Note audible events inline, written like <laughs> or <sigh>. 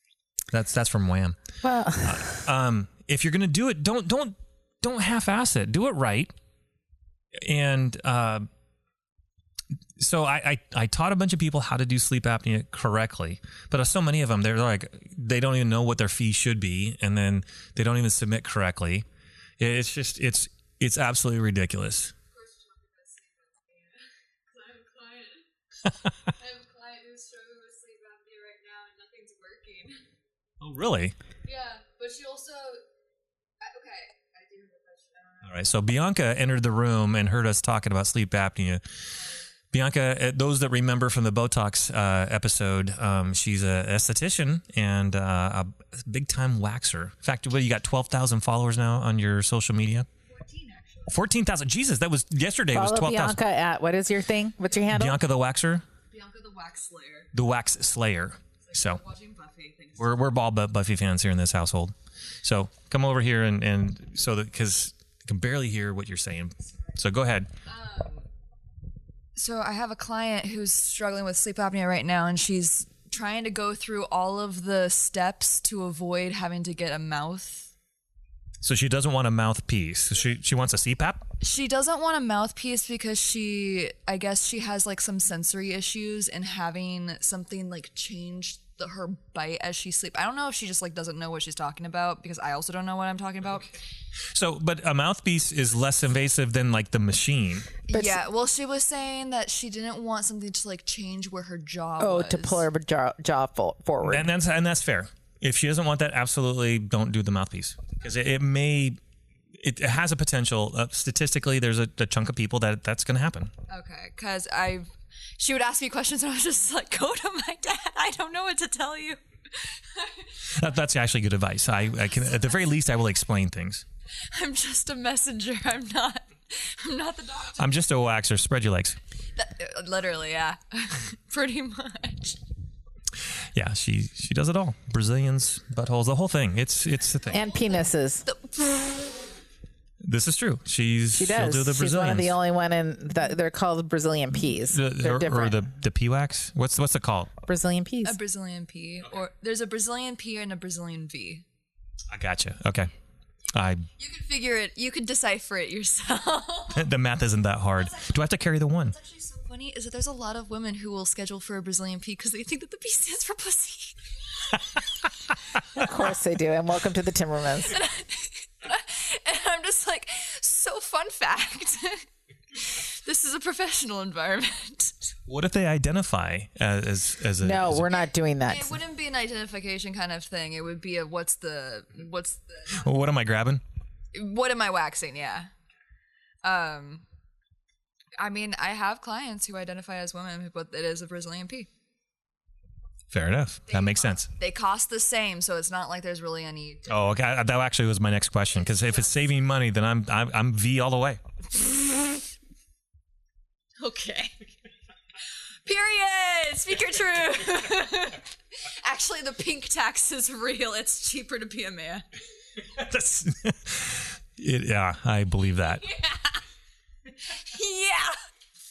That's that's from Wham. Well, um, if you're gonna do it, don't don't don't half-ass it. Do it right. And uh, so I, I I taught a bunch of people how to do sleep apnea correctly, but so many of them they're like they don't even know what their fee should be, and then they don't even submit correctly. It's just it's it's absolutely ridiculous. I'm a client. I have a client who's struggling with sleep apnea right now and nothing's working. <laughs> Oh really? Yeah, but she also. I, okay, I do have a question. I don't know. All right. So Bianca entered the room and heard us talking about sleep apnea. Bianca, uh, those that remember from the Botox uh, episode, um, she's a esthetician and uh, a big time waxer. In fact, what you got twelve thousand followers now on your social media? Fourteen thousand. Jesus, that was yesterday. was follow twelve thousand. Bianca at what is your thing? What's your handle? Bianca the waxer, Bianca the Wax Slayer. the wax slayer. So Watching Buffy. Thanks. we're we're all Bu- Buffy fans here in this household. So come over here and and so that because I can barely hear what you're saying. So go ahead. So I have a client who's struggling with sleep apnea right now, and she's trying to go through all of the steps to avoid having to get a mouth. So she doesn't want a mouthpiece. She she wants a CPAP. She doesn't want a mouthpiece because she, I guess, she has like some sensory issues, and having something like change the, her bite as she sleep. I don't know if she just like doesn't know what she's talking about because I also don't know what I'm talking about. So, but a mouthpiece is less invasive than like the machine. But s- yeah, well, she was saying that she didn't want something to like change where her jaw. Oh, was. to pull her jaw, jaw fo- forward. And that's and that's fair. If she doesn't want that, absolutely don't do the mouthpiece because it, it may it, it has a potential. Uh, statistically, there's a, a chunk of people that that's going to happen. Okay, because I, she would ask me questions, and I was just <laughs> like, "Go to my dad. I don't know what to tell you." That, that's actually good advice. I, I can at the very least I will explain things. I'm just a messenger. I'm not. I'm not the doctor. I'm just a waxer. Spread your legs. That- literally, yeah, <laughs> pretty much. Yeah, she she does it all. Brazilians, buttholes, the whole thing. It's it's the thing. And penises. This is true. She's She does. will do the She's one Brazilians. of the only one in that they're called Brazilian peas. The- they're or, or different. the the P wax. What's what's it called? Brazilian <laughs> peas. A Brazilian P, or there's a Brazilian P and a Brazilian V. I gotcha. Okay. I You can figure it. You can decipher it yourself. <laughs> the math isn't that hard. Do I have to carry the one? Actually, so funny is that there's a lot of women who will schedule for a Brazilian P because they think that the P stands for pussy. <laughs> Of course they do. And welcome to <laughs> the Timmermans. And I'm just like, so fun fact. <laughs> this is a professional environment. What if they identify as as a No, as a- we're not doing that. It wouldn't be an identification kind of thing. It would be a what's the what's the what am I grabbing? what am I waxing? Yeah. Um, I mean, I have clients who identify as women, but it is a Brazilian P. Fair enough. That makes sense. They cost the same, so it's not like there's really any. Oh, okay. That actually was my next question because if it's saving money, then I'm, I'm I'm V all the way. <laughs> Okay. Period. Speak your truth. <laughs> Actually, the pink tax is real. It's cheaper to be a man. That's it, yeah. I believe that. <laughs> Yeah.